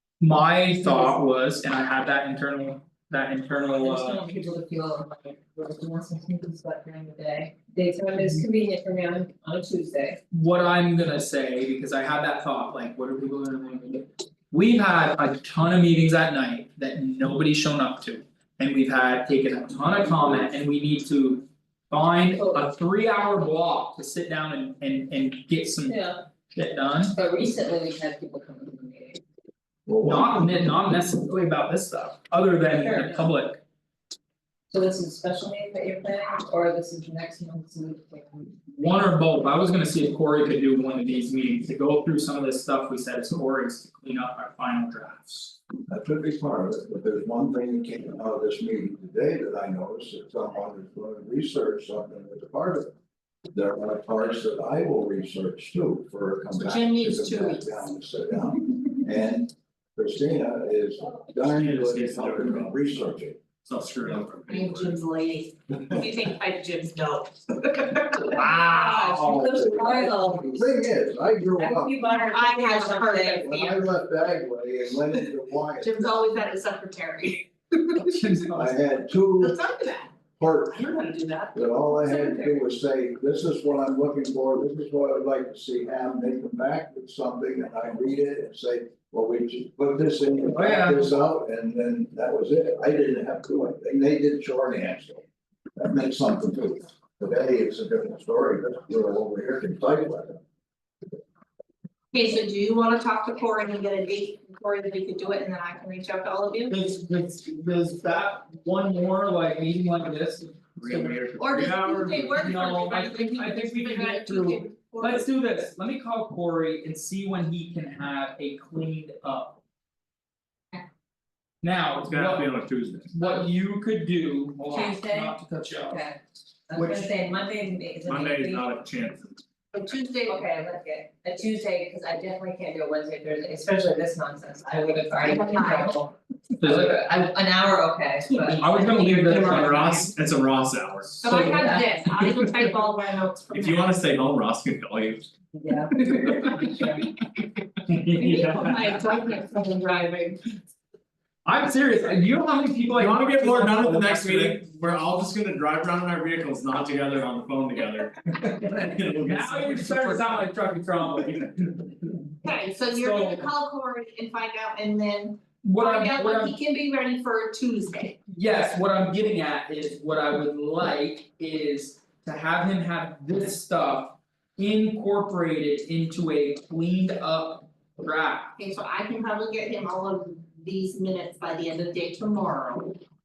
My thought was, and I had that internal, that I internal just don't uh, want people to feel like we're doing some things like during the day. Daytime Mm-hmm. is convenient for me on on a Tuesday, what I'm gonna say, because I had that thought, like, what are people gonna want to do? We've had a ton of meetings at night that nobody's shown up to, and we've had taken a ton of comment, and we need to. Find a three hour block to sit down and and and get some yeah, shit done, but recently we've had people come to the meeting. not ne- not necessarily about this stuff, other than the public. So this is a special meeting that you're planning, or this is next month's meeting? One or both, I was gonna see if Corey could do one of these meetings to go through some of this stuff we said is Corey's to clean up our final drafts. That could be part of it, but there's one thing that came out of this meeting today that I noticed, that someone is going to research something that's a part of it. There are parts that I will research too for a comeback Jim to needs two come back weeks. down and sit down. And Christina is darn Christina good stays at there. helping researching. It's all screwed up. I'm Jim's lady. What do you think by Jim's note? Wow. Gosh, those wild. The Thing is, I grew I up, think you bought her. I haven't heard it. when I left Bagley and went into Wyatt, Jim's always at his secretary. I had two Let's talk to that. parts I don't know how to do that. that all I had to do was say, this is what I'm looking for, this is what I'd like to see happen, they come back with something, and I read it and say, well, we should put this in, and Oh, yeah. back this out, and then that was it, I didn't have to do anything, they did shorthand, so that meant something to me. Today, it's a different story, but we're over here can fight with it. Okay, so do you wanna talk to Corey and get a date, from Corey, that we could do it, and then I can reach out to all of you? Does does does that one more like meeting like this? Or does Yeah, or- Tuesday work for no, I everybody? think- We I can think we figure can out get Tuesday before- Let's do this, let me call Corey and see when he can have a cleaned up. Now, It's gotta be what on a Tuesday. what you could do, hold on, Tuesday? not to cut you off. Okay, I was gonna Which- say Monday is a. Monday is meeting. not a chance. So Tuesday, okay. Okay, let's get a Tuesday, because I definitely can't do a Wednesday, Thursday, especially this nonsense, I would have already been available. Does it- I- an hour, okay, but. I was gonna leave It's this a on Ross, Ross, it's a Ross hour. so I have this, I will type all my notes from If you that. wanna stay home, Ross can call you. Yeah. Maybe I'll put my appointment from the driving. I'm serious, you know how many people I. You wanna get more done at the talk to next meeting, we're all just gonna drive around in our vehicles, not together on the phone together. Now you're starting to sound like Truckee Trump. Okay, so you're gonna So- call Corey and find out, and then What find I'm, out what I'm when he can be ready for Tuesday. Yes, what I'm getting at is what I would like is to have him have this stuff. Incorporated into a cleaned up draft. Okay, so I can probably get him all of these minutes by the end of the day tomorrow.